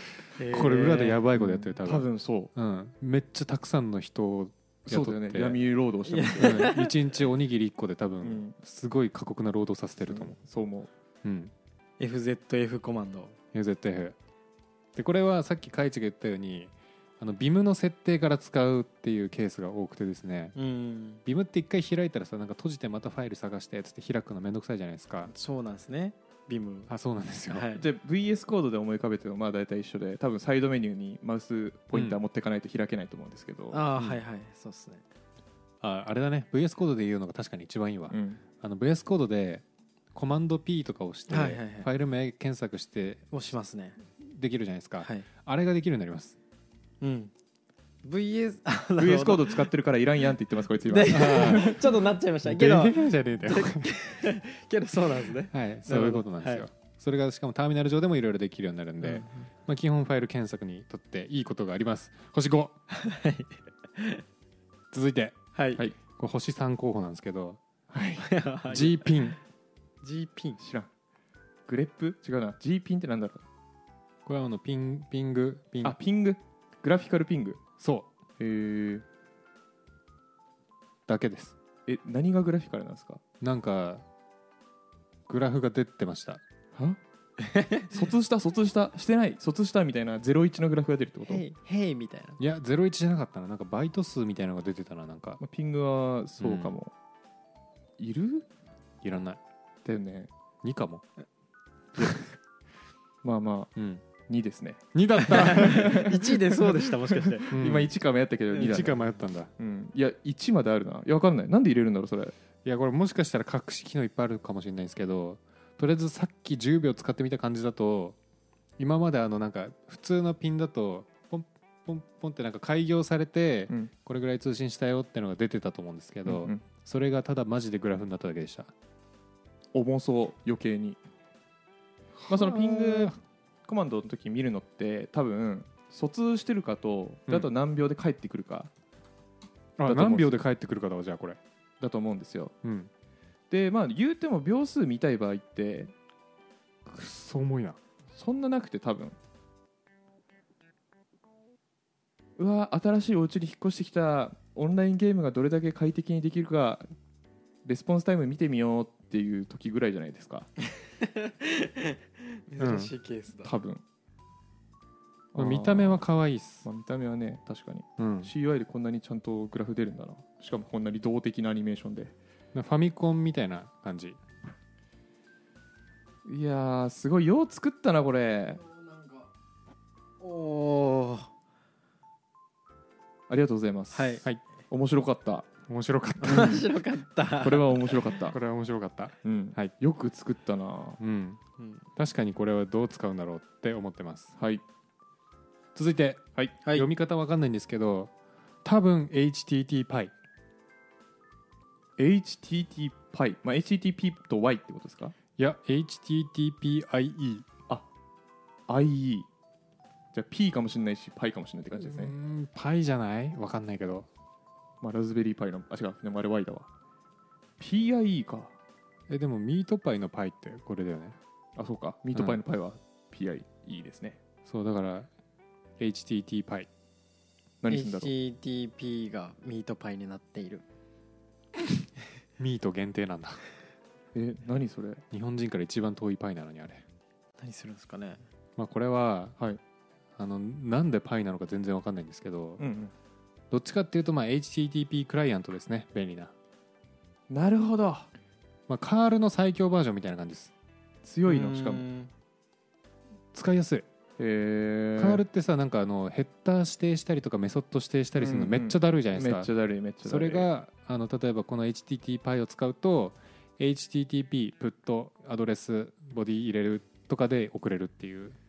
えーこれ裏でやばいことやってる多多分,、分そううん、めっちゃたくさんの人をそうだよ雇っねて闇労働してますよねうん一日おにぎり1個で多分、うんすごい過酷な労働させてると思う、そう思ううん、 FZF コマンド UZF でこれはさっきカイチが言ったようにあのビムの設定から使うっていうケースが多くてですねうんビムって一回開いたらさなんか閉じてまたファイル探してっつって開くのめんどくさいじゃないですかそうなんですねビムあそうなんですよ、はいで VS コードで思い浮かべてもまあ大体一緒で多分サイドメニューにマウスポインター持ってかないと開けないと思うんですけど、ああうんはいはいそうっすねああれだね VS コードで言うのが確かに一番いいわ、うんあの VS コードでコマンド P とか押して、はいはいはいファイル名検索して押しますねできるじゃないですか、はいあれができるようになりますうん VS あなる VS ほコーどド使ってるからいらんやんって言ってますこいつ今で ちょっとなっちゃいましたけどできるじゃねえんだよけどそうなんですねはいそういうことなんですよ、はいそれがしかもターミナル上でもいろいろできるようになるんで、うんまあ、基本ファイル検索にとっていいことがあります星5続いてはいはいこれ星3候補なんですけどはい G ピン G ピン知らんグレップ違うな G ピンってなんだろこれはあのピンピングピうンあピンググラフィカルピングそへーうだけですえ何がグラフィカルなんですかなんかグラフが出てましたは 卒した卒したしてない卒したみたいな01のグラフが出るってこと、ヘイヘイみたいいや01じゃなかったななんかバイト数みたいなのが出てたななんかまあ、ピングはそうかも、いるいらないだよね2かもまあまうんあ2ですね、 2だ った、な1位でそうでしたもしかして今1か迷ったけど2だ、ね、 1か迷ったんだうん、いや1まであるないやわかんないなんで入れるんだろうそれいやこれもしかしたら隠し機能いっぱいあるかもしれないですけどとりあえずさっき10秒使ってみた感じだと今まであのなんか普通のピンだとポンポンポンってなんか開業されてうんこれぐらい通信したよってのが出てたと思うんですけど、うんうんそれがただマジでグラフになっただけでした重そう余計に、まあ、そのピングコマンドの時見るのって多分疎通してるかとうんあと何秒で帰ってくるかだと思うんです何秒で帰ってくるかだわじゃあこれだと思うんですようんでまあ言うても秒数見たい場合ってくっそ重いなそんななくて多分うわ新しいお家に引っ越してきたオンラインゲームがどれだけ快適にできるかレスポンスタイム見てみようっていう時ぐらいじゃないですかうん珍しいケースだ、多分まあ見た目はあー可愛いっす、まあ、見た目はね確かにうん CUI でこんなにちゃんとグラフ出るんだなしかもこんなに動的なアニメーションでファミコンみたいな感じいやーすごいよう作ったなこれなんかおーありがとうございますはいはい面白かった面白かった面白かったこ れは面白かっ たこれは面白かったうんはいよく作ったなうんうん確かにこれはどう使うんだろうって思ってますはい続いて、はい読み方わかんないんですけど多分 HTTP HTTP、まあ、HTTP と Y ってことですかいや HTTPIE ?IE じゃあ P かもしれないし Pi かもしれないって感じですね、ねパイじゃないわかんないけどまあ、ラズベリーパイのあ違うでもあれ Y だわ PIE かえでもミートパイのパイってこれだよねあそうかミートパイのパイは PIE ですね、そうだから HTT パイ何するんだろう HTTP がミートパイになっているミート限定なんだ え何それ日本人から一番遠いパイなのにあれ何するんですかねまあこれは、はいあのなんでパイなのか全然わかんないんですけど、うん、どっちかっていうとまあ HTTP クライアントですね便利な、うん、なるほどまあ、カールの最強バージョンみたいな感じです強いのしかもへも使いやすいえカールってさなんかあのヘッダー指定したりとかメソッド指定したりするのうんうめんっちゃだるいじゃないですめか、っちゃだるいめっちゃだそるれいがあの例えばこの HTTP を使うと HTTP プットアドレスボディ入れるとかで送れるっていう、